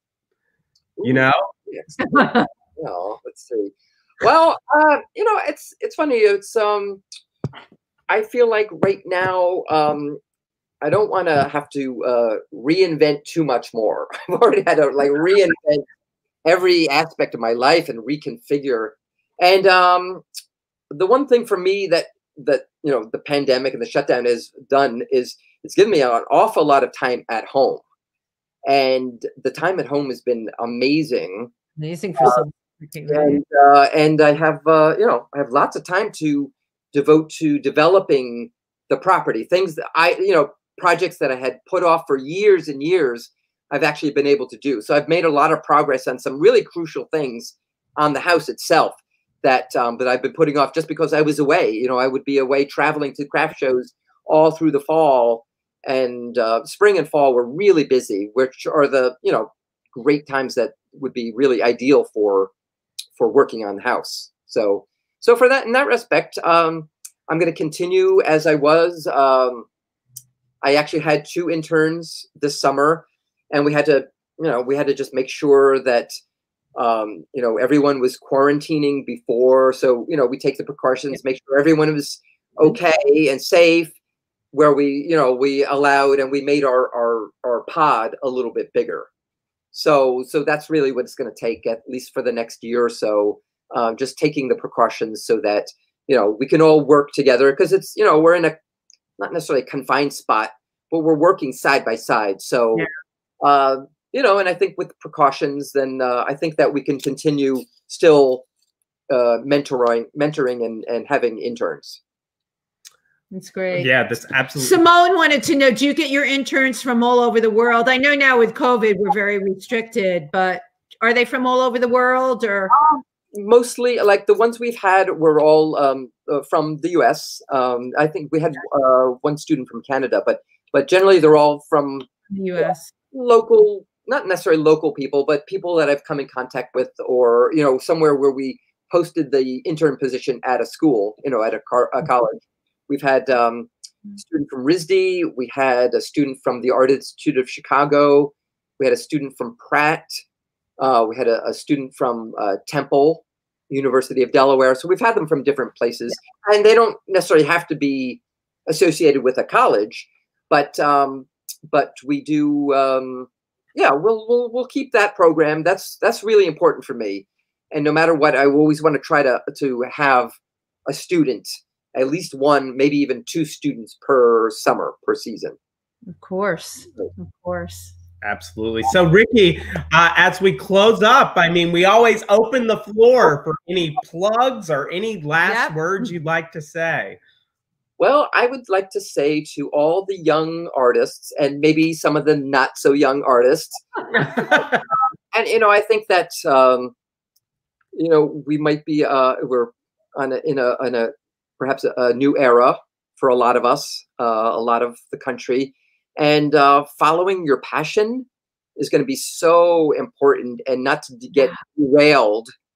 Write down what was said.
You know, No, let's see. Well, uh, you know, it's it's funny. It's um, I feel like right now, um, I don't want to have to uh, reinvent too much more. I've already had to like reinvent every aspect of my life and reconfigure. And um, the one thing for me that that you know the pandemic and the shutdown has done is it's given me an awful lot of time at home, and the time at home has been amazing Amazing for some. And uh, and I have uh, you know I have lots of time to devote to developing the property. Things that I you know projects that I had put off for years and years. I've actually been able to do. So I've made a lot of progress on some really crucial things on the house itself that um, that I've been putting off just because I was away. You know, I would be away traveling to craft shows all through the fall, and uh, spring and fall were really busy, which are the you know great times that would be really ideal for for working on the house. So so for that in that respect, um, I'm going to continue as I was. Um, I actually had two interns this summer, and we had to you know we had to just make sure that um, you know everyone was quarantining before. So you know we take the precautions, make sure everyone was okay and safe. Where we you know we allowed and we made our our our pod a little bit bigger. So, so that's really what it's going to take, at least for the next year or so. Um, just taking the precautions so that you know we can all work together because it's you know we're in a not necessarily a confined spot, but we're working side by side. So, Yeah. uh, you know, and I think with precautions, then uh, I think that we can continue still uh, mentoring, mentoring, and and having interns. That's great. Yeah, that's absolutely. Simone wanted to know do you get your interns from all over the world? I know now with COVID, we're very restricted, but are they from all over the world or? Mostly, like the ones we've had, were all um, uh, from the U.S. Um, I think we had uh, one student from Canada, but but generally they're all from the US. local, not necessarily local people, but people that I've come in contact with, or you know, somewhere where we posted the intern position at a school, you know, at a, car, a college. We've had um, a student from RISD. We had a student from the Art Institute of Chicago. We had a student from Pratt. Uh, we had a, a student from uh, Temple, University of Delaware. So we've had them from different places, and they don't necessarily have to be associated with a college, but um, but we do. Um, yeah, we'll we'll we'll keep that program. That's that's really important for me. And no matter what, I always want to try to to have a student, at least one, maybe even two students per summer per season. Of course. Of course. Absolutely. So, Ricky, uh, as we close up, I mean, we always open the floor for any plugs or any last Yep. words you'd like to say. Well, I would like to say to all the young artists and maybe some of the not so young artists, and you know, I think that um, you know we might be uh, we're on a, in a in a perhaps a, a new era for a lot of us, uh, a lot of the country, and uh, following your passion is going to be so important, and not to get derailed